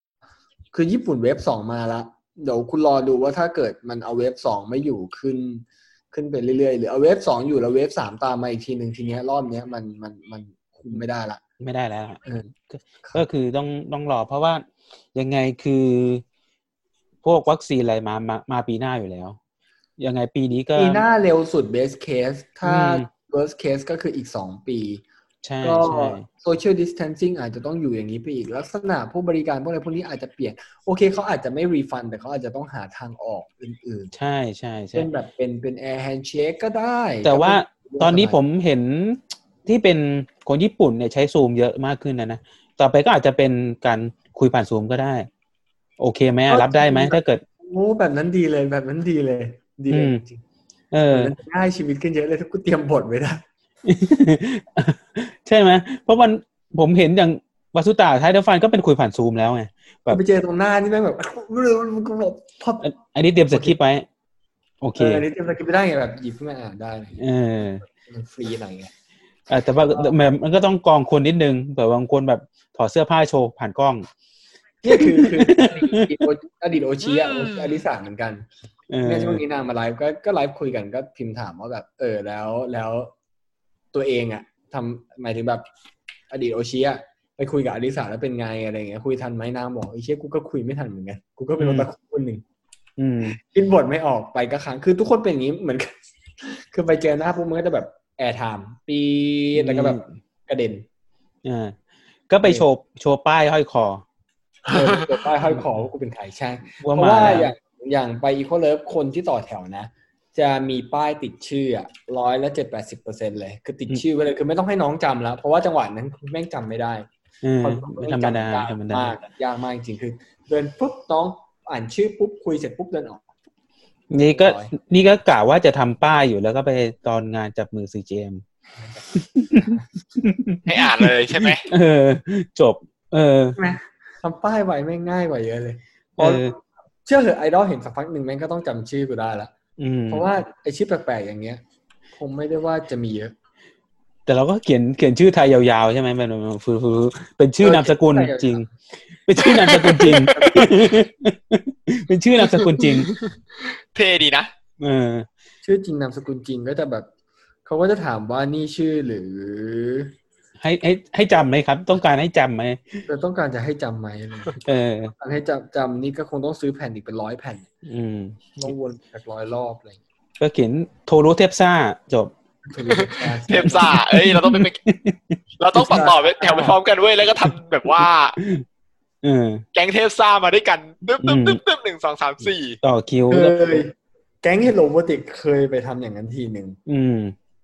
คือญี่ปุ่นเวฟสองมาละเดี๋ยวคุณรอดูว่าถ้าเกิดมันเอาเวฟสองไม่อยู่ขึ้น ขึ้นไปเรื่อยๆ หรือเอาเวฟสองอยู่แล้วเวฟสามตามมาอีกทีหนึ่งทีเนี้ยรอบเนี้ยมันมันมันคุมไม่ได้ละ ๆไม่ได้แล้วอะ เออ ก็ก็คือต้องต้องรอเพราะว่ายังไงคือ พวกวัคซีนอะไรมามามาปีหน้าอยู่แล้ว ยังไงปีนี้ก็ ปีหน้าเร็วสุด best case ถ้า อืม worst case ก็คืออีกสองปี ใช่ ก็ ใช่ โซเชียลดิส a ทนซิ่งอาจจะต้องอยู่อย่างนี้ไปอีก ลักษณะผู้บริการพวกอะไรพวกนี้อาจจะเปลี่ยน โอเคเขาอาจจะไม่รีฟัน แต่เขาอาจจะต้องหาทางออกอื่น ใช่ใช่ ๆ ใช่ เช่นแบบเป็นเป็นแอร์แฮนด์เชคก็ได้ แต่ว่าตอนนี้ผมเห็นที่เป็นคนญี่ปุ่นเนี่ยใช้ซูมเยอะมากขึ้นนะนะต่อไปก็อาจจะเป็นการคุยผ่านซูมก็ได้ โอเคไหมอะรับได้ไหมถ้าเกิด โอ้แบบนั้นดีเลยแบบนั้นดีเลย ดีเลย อืม จริง เอ ๆแบบอนั้นง่ายชีวิตขึ้นเยอะเลยถ้ากูเตรียมบทไว้ได้ ใช่ไหมเพราะมันผมเห็นอย่างวัสุตาไทเดอร์ฟันก็เป็นคุยผ่านซูมแล้วไง แบบ ไปเจอตรงหน้านี่แม่งแบบ ไม่รู้มันก็แบบพอ อันอันนี้เตรียมสคริปต์ไว้โอเค เอออันนี้เตรียมสกิปไม่ได้ไงแบบหยิบขึ้นมาอ่านได้ เออ มันฟรีหน่อยไง เออแต่ว่าแบบมันก็ต้องกรองคนนิดนึงเผื่อบางคนแบบถอดเสื้อผ้าโชว์ผ่านกล้อง นี่คือคืออดีตโออดีตโอชิอะโอชิอดิสานเหมือนกัน เออ เนี่ยช่วงนี้นางมาไลฟ์ก็ก็ไลฟ์คุยกันก็พิมพ์ถามว่าแบบ เออแล้วแล้วตัวเองอะทำหมายถึงแบบ อดีตโอชิอะไปคุยกับอดิสานแล้วเป็นไงอะไรเงี้ยคุยทันไหมนางบอกไอ้เชี่ยกูก็คุยไม่ทันเหมือนกันกูก็เป็นคนตะคุคนหนึ่ง อืม คิดบทไม่ออกไปก็ค้างคือทุกคนเป็นอย่างนี้เหมือน กัน คือไปเจอหน้าปุ๊บมันก็จะแบบแอร์ไทม์ปีดแล้วก็แบบกระเด็น เออก็ไปโชว์โชว์ป้ายห้อยคอ เออเปิดป้ายห้อยคอว่ากูเป็นใครใช่ ว่า เพราะว่า มาอแล้วย่างอย่างไปอีโคเลิฟคนที่ต่อแถวนะ จะมีป้ายติดชื่ออะร้อยละเจ็ดแปดสิบเปอร์เซ็นเลย คือติดชื่อไว้เลยคือไม่ต้องให้น้องจำแล้ว เพราะว่าจังหวะนั้นแม่งจำไม่ได้ เออไม่ธรรมดา จำยก ธรรมดา กยากมากจริงๆคือ เดินปุ๊บน้องอ่านชื่อปุ๊บคุยเสร็จปุ๊บเดินออก นี่ก็ ร้อย นี่ก็กล่าวว่าจะทำป้ายอยู่แล้วก็ไปตอนงานจับมือซีเจม ให้อ่านเลยใช่ ไหม เออ จบ เออ ทำป้ายไว้แม่งง่ายกว่าเยอะเลยพ เอ อ อ เชื่อเหอะไอดอลเห็นสักพักหนึ่งแม่งก็ต้องจำชื่อกูได้ละ อืม เพราะว่าไอชื่อแปลกๆอย่างเงี้ยคงไม่ได้ว่าจะมีเยอะ แต่เราก็เขียนเขียนชื่อไทยยาวๆใช่ไหมมันมันฟือเป็นชื่อนามสกุล เออเขียนชื่อไทยยาวๆ จริง เป็นชื่อนามสกุล จริง เป็นชื่อนามสกุลจริง เท่ดีนะ เออ ชื่อจริงนามสกุลจริงก็จะแบบเขาก็จะถามว่านี่ชื่อหรือ ให้ให้ให้จำไหมครับ ต้องการให้จำไหม เราต้องการจะให้จำไหมอะไรอย่างเงี้ย เออ การให้จำจำนี่ก็คงต้องซื้อแผ่นอีกเป็นร้อยแผ่น อืม ต้องวนจากร้อยรอบอะไรอย่างเงี้ย ก็เขียนโทรุเทพซ่าจบ ถึงจะได้ เทพซ่า เอ้ย เราต้องเป็นเราต้องประกอบแถวไปพร้อมกันเว้ย แล้วก็ทำแบบว่า เออ แก๊งเทพซ่ามาด้วยกันตึ๊บตึ๊บตึ๊บตึ๊บหนึ่งสองสามสี่ ต่อคิว เค แล้ว ย แก๊งเฮโลโบติกเคยไปทำอย่างนั้นทีหนึ่ง อืม